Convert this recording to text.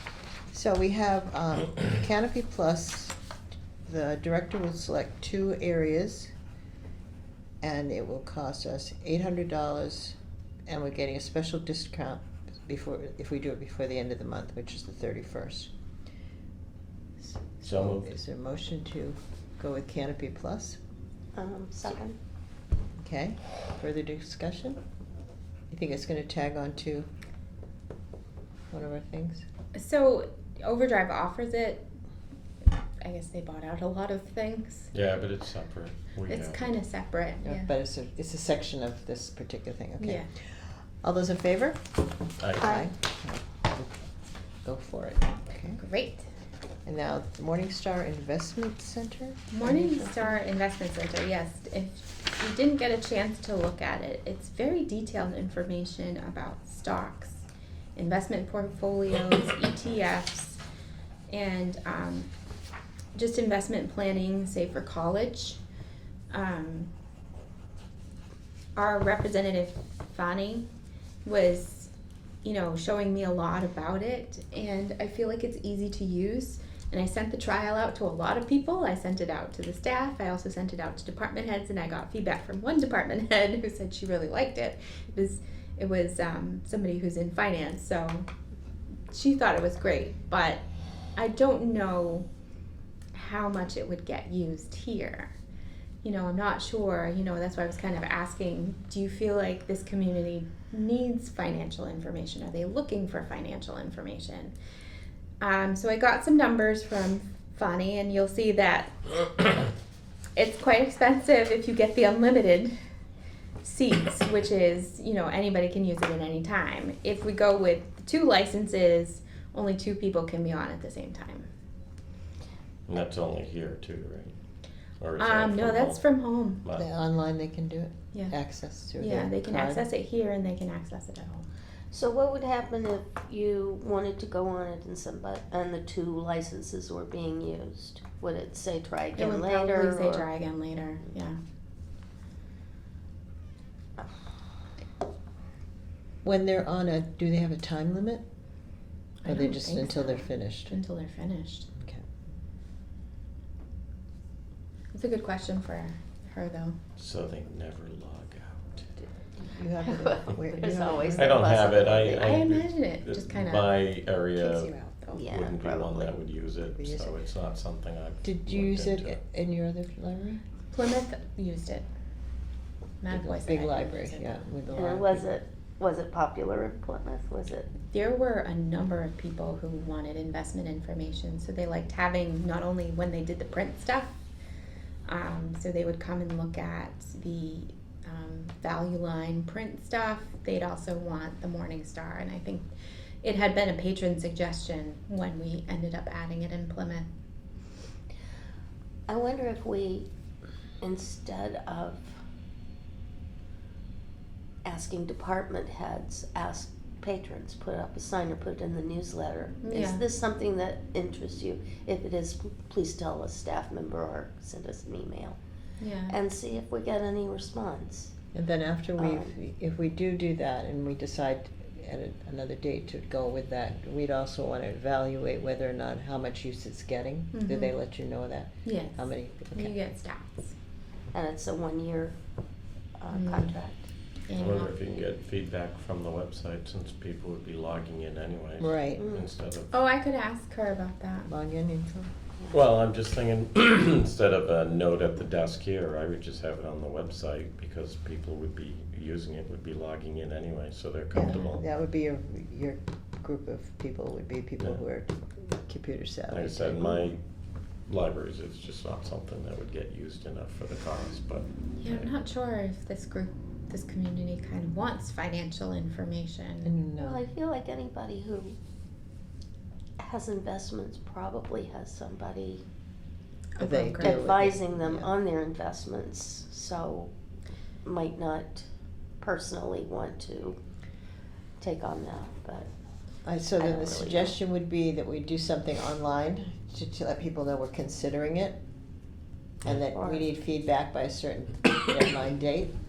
So we have um, Canopy Plus, the director will select two areas, and it will cost us eight hundred dollars, and we're getting a special discount before, if we do it before the end of the month, which is the thirty-first. So moved. Is there a motion to go with Canopy Plus? Um, second. Okay, further discussion? You think it's gonna tag on to one of our things? So Overdrive offers it. I guess they bought out a lot of things. Yeah, but it's separate. We it's have- kind of separate. No, Yeah. But it's a, it's a section of this particular thing, okay? Yeah. All those in favor? I- Aye. Aye. Go for it, okay? Great. And now Morningstar Investment Center? Morningstar Investment Center. Yes. If you didn't get a chance to look at it, it's very detailed information about stocks, investment portfolios, ETFs, and um, just investment planning, say for college. Um, our representative Fani was, you know, showing me a lot about it, and I feel like it's easy to use. And I sent the trial out to a lot of people. I sent it out to the staff. I also sent it out to department heads, and I got feedback from one department head who said she really liked it. It was, it was um, somebody who's in finance, so she thought it was great. But I don't know how much it would get used here. You know, I'm not sure. You know, that's why I was kind of asking do you feel like this community needs financial information? Are they looking for financial information? Um, so I got some numbers from Fani, and you'll see that it's quite expensive if you get the unlimited seats, which is, you know, anybody can use it at any time. If we go with two licenses, only two people can be on at the same time. And that's only here too, right? Or is that Um, no, from that's all- from home. The Wow. Online they can do it, Yeah. access through their Yeah, they can card. access it here and they can access it at home. So what would happen if you wanted to go on it and somebody, and the two licenses were being used? Would it say try It again would later? probably say or- try again later, yeah. When they're on a, do they have a time limit? I Or they don't just think until so. they're finished? Until they're finished. Okay. It's a good question for her though. So they never log out. You have it, where, you There's have it? always I don't have it, I- possibility. I imagine it just kind of My kicks you area out though. Yeah, wouldn't be one probably. that would use We it, use so it's not something I've. Did you looked use it into. i- in your other library? Plymouth used it. Mad Big- Voice. Big had it, library, used it. yeah, with a lot And of was people. it, was it popular in Plymouth? Was it? There were a number of people who wanted investment information, so they liked having not only when they did the print stuff, um, so they would come and look at the um, value line print stuff. They'd also want the Morning Star, and I think it had been a patron suggestion when we ended up adding it in Plymouth. I wonder if we, instead of asking department heads, ask patrons, put up a sign or put it in the newsletter. Is Yeah. this something that interests you? If it is, please tell a staff member or send us an email Yeah. and see if we get any response. And then after we, Um, if we do do that and we decide at a- another date to go with that, we'd also want to evaluate whether or not how much use it's getting. Do they Mm-hmm. Mhm. let you know that? Yes. How many? You Okay. get stats. And it's a one-year uh, Mm. contract. I And wonder if you can get feedback from the website since people would be logging in anyway. Right. Mm. Instead of, Oh, I could ask her about that. Login info. well, I'm just thinking, instead of a note at the desk here, I would just have it on the website because people would be using it, would be logging in anyway, so they're comfortable. That would be your, your group of people, would be people Yeah. who are computer savvy. Like I type. said, my libraries is just not something that would get used enough for the cost, but Yeah, I'm not sure if this group, this community kind of wants financial information. Well, No, I feel like anybody who has investments probably has somebody A They broker. do. it. advising them Yeah. on their investments, so might not personally want to take on that, but I, so I then don't the really know. suggestion would be that we do something online to, to let people know we're considering it. And that Or- we need feedback by a certain deadline date.